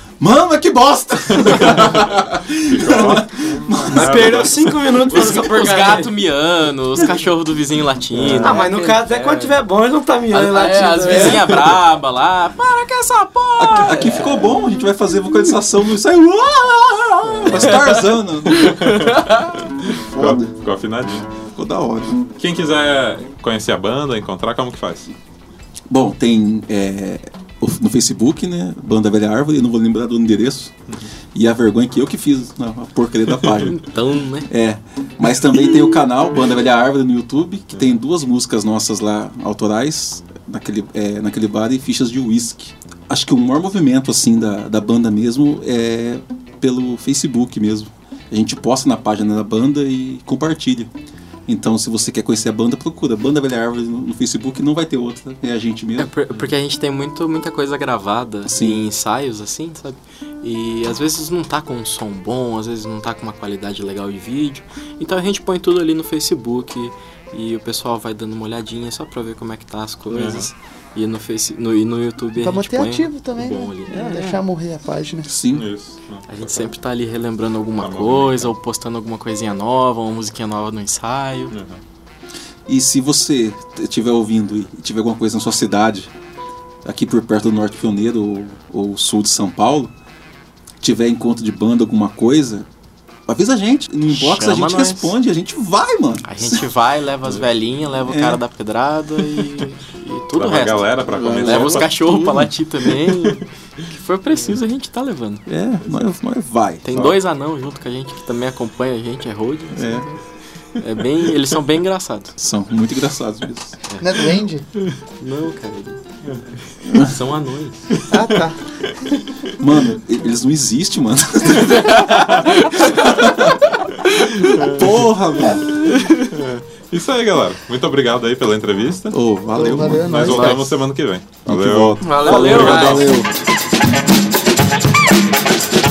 Mano, mas que bosta! Perdeu 5 minutos pra Os, essa os porcaria. gatos miando, os cachorros do vizinho latindo. Ah, mas no caso, até quando tiver bom, eles não tá As, miando é, lá. as vizinhas braba lá. Para com essa porra! Aqui ficou bom, a gente vai fazer vocalização no ensaio. Mas Tarzan, né? Ficou, ficou afinadinho. ficou da hora. Quem quiser conhecer a banda, encontrar, como que faz? Bom, tem é, o- no Facebook, né? Banda Velha Árvore, não vou lembrar do endereço. E a vergonha que eu que fiz na porcaria da página. Então, né? É, mas também tem o canal Banda Velha Árvore no YouTube, que tem duas músicas nossas lá, autorais, naquele, é, naquele bar e fichas de whisky. Acho que o maior movimento, assim, da, da banda mesmo é pelo Facebook mesmo. A gente posta na página da banda e compartilha. Então, se você quer conhecer a banda, procura Banda Velha Árvore no, no Facebook, não vai ter outra, é a gente É mesmo. por- porque a gente tem muito, muita coisa gravada Sim. em ensaios, assim, sabe? E às vezes não tá com um som bom, às vezes não tá com uma qualidade legal de vídeo. Então a gente põe tudo ali no Facebook e o pessoal vai dando uma olhadinha só pra ver como é que tá as coisas. E no, face, no, e no YouTube Pra a gente manter põe um ativo também, bom né? ali. Não É, Deixar morrer a página. Sim. Isso. A gente sempre tá ali relembrando alguma Tá coisa, ou postando alguma coisinha nova, uma musiquinha nova no ensaio. Né. E se você estiver ouvindo e tiver alguma coisa na sua cidade, aqui por perto do Norte Pioneiro ou, ou sul de São Paulo, tiver encontro de banda, alguma coisa, avisa a gente. No inbox Chama a gente nós. responde, a gente vai, mano. A gente vai, leva as velhinhas, leva É. o cara da pedrada e, e tudo o Né. Leva a resto. galera pra começar. Leva os Opa, cachorros pra latir também. O que for preciso, a gente tá levando. É, nós, nós vai. Tem dois anão junto com a gente que também acompanha a gente, é Road. É, É bem, eles são bem engraçados. são muito engraçados isso. Não é duende? Não, cara. São anões. Ah, tá. Mano, e- eles não existem, mano. Porra, velho. Isso aí, galera. Muito obrigado aí pela entrevista. Ô, valeu. Valeu, mano. é nóis. Nós voltamos semana que vem. A gente Valeu. volta. Valeu, Valeu, guys. Valeu.